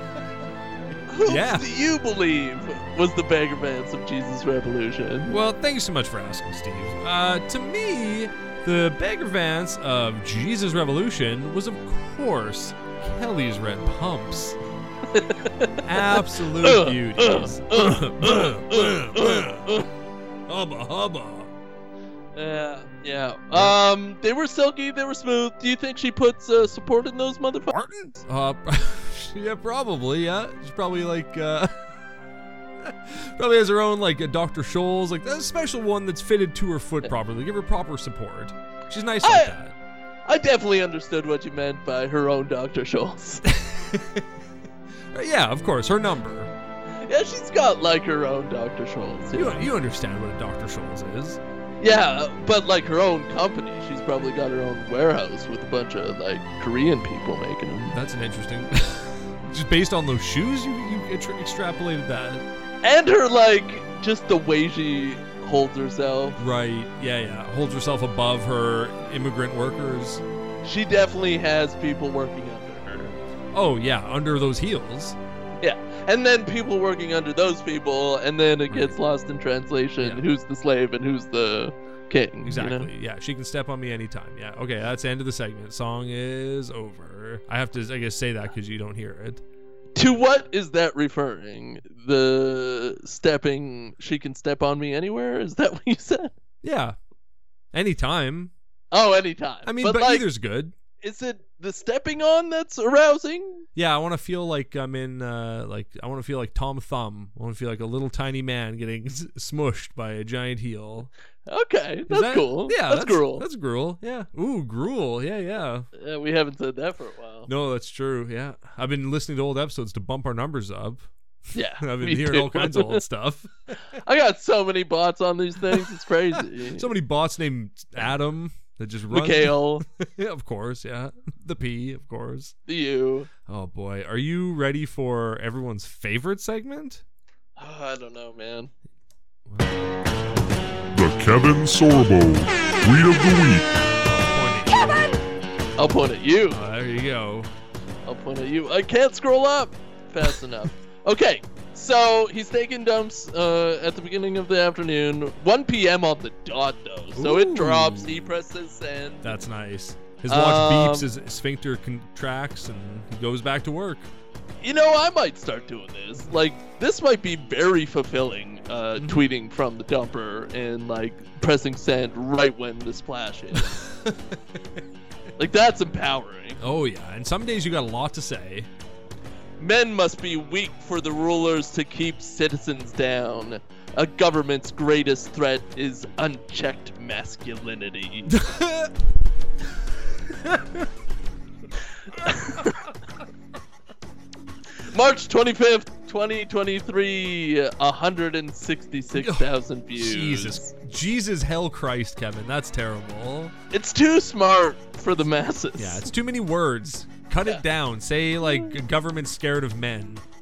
who Yeah. do you believe was the beggar Vance of Jesus Revolution? Well, thanks so much for asking, Steve. Uh, to me, the beggar Vance of Jesus Revolution was, of course, Kelly's Red Pumps. Absolute Uh, beauties. uh, uh, Hubba hubba. Yeah, yeah. Um, they were silky, they were smooth. Do you think she puts uh, support in those motherfuckers? Martin? Uh, yeah, probably. Yeah, she's probably like uh, probably has her own like a Dr. Scholl's, like a special one that's fitted to her foot properly. Give her proper support. She's nice like I- that. I definitely understood what you meant by her own Dr. Schultz. Uh, yeah, of course, her number. yeah, she's got like her own Dr. Schultz. You Yeah. you understand what a Dr. Scholl's is? yeah, but like her own company. She's probably got her own warehouse with a bunch of like Korean people making them. That's an interesting. Just based on those shoes, you you extra- extrapolated that. and her like just the way she holds herself Right. Yeah, yeah. Holds herself above her immigrant workers. she definitely has people working under her Oh yeah, under those heels. and then people working under those people and then it gets lost in translation Yeah. who's the slave and who's the king you know? Exactly. Yeah, she can step on me anytime. Yeah. Okay, that's the end of the segment. Song is over. I have to, I guess, say that because you don't hear it. to what is that referring the stepping she can step on me anywhere is that what you said Yeah. Anytime. oh anytime I mean, but, but, like either's good. is it the stepping on that's arousing? Yeah, I want to feel like I'm in, uh, like I want to feel like Tom Thumb. I want to feel like a little tiny man getting s- smushed by a giant heel. Okay, Is that's that- cool. Yeah, that's, cool. That's gruel. Yeah. Ooh, gruel. Yeah, yeah. Yeah, we haven't said that for a while. No, that's true. Yeah, I've been listening to old episodes to bump our numbers up. Yeah, I've been me hearing too. all kinds of old stuff. I got so many bots on these things. It's crazy. So many bots named Adam that just run. Mikhail, yeah, of course. Yeah, the P, of course. the you. Oh boy, are you ready for everyone's favorite segment? Oh, I don't know, man. The Kevin Sorbo Tweet of the Week. Pointing. I'll point at you. Uh, there you go. I'll point at you. I can't scroll up fast enough. Okay, so he's taking dumps uh, at the beginning of the afternoon, 1 p.m. on the dot though. So it drops. Ooh. He presses send. That's nice. His watch Um, beeps, his sphincter contracts, and he goes back to work. you know, I might start doing this. Like, this might be very fulfilling, uh, tweeting from the dumper and, like, pressing send right when the splash is. like, that's empowering. Oh yeah, and some days you got a lot to say. Men must be weak for the rulers to keep citizens down. A government's greatest threat is unchecked masculinity. March 25th, 2023, 166,000 views. Jesus, Jesus, hell, Christ, Kevin, that's terrible. It's too smart for the masses. Yeah, it's too many words. Cut it down. Say like government scared of men,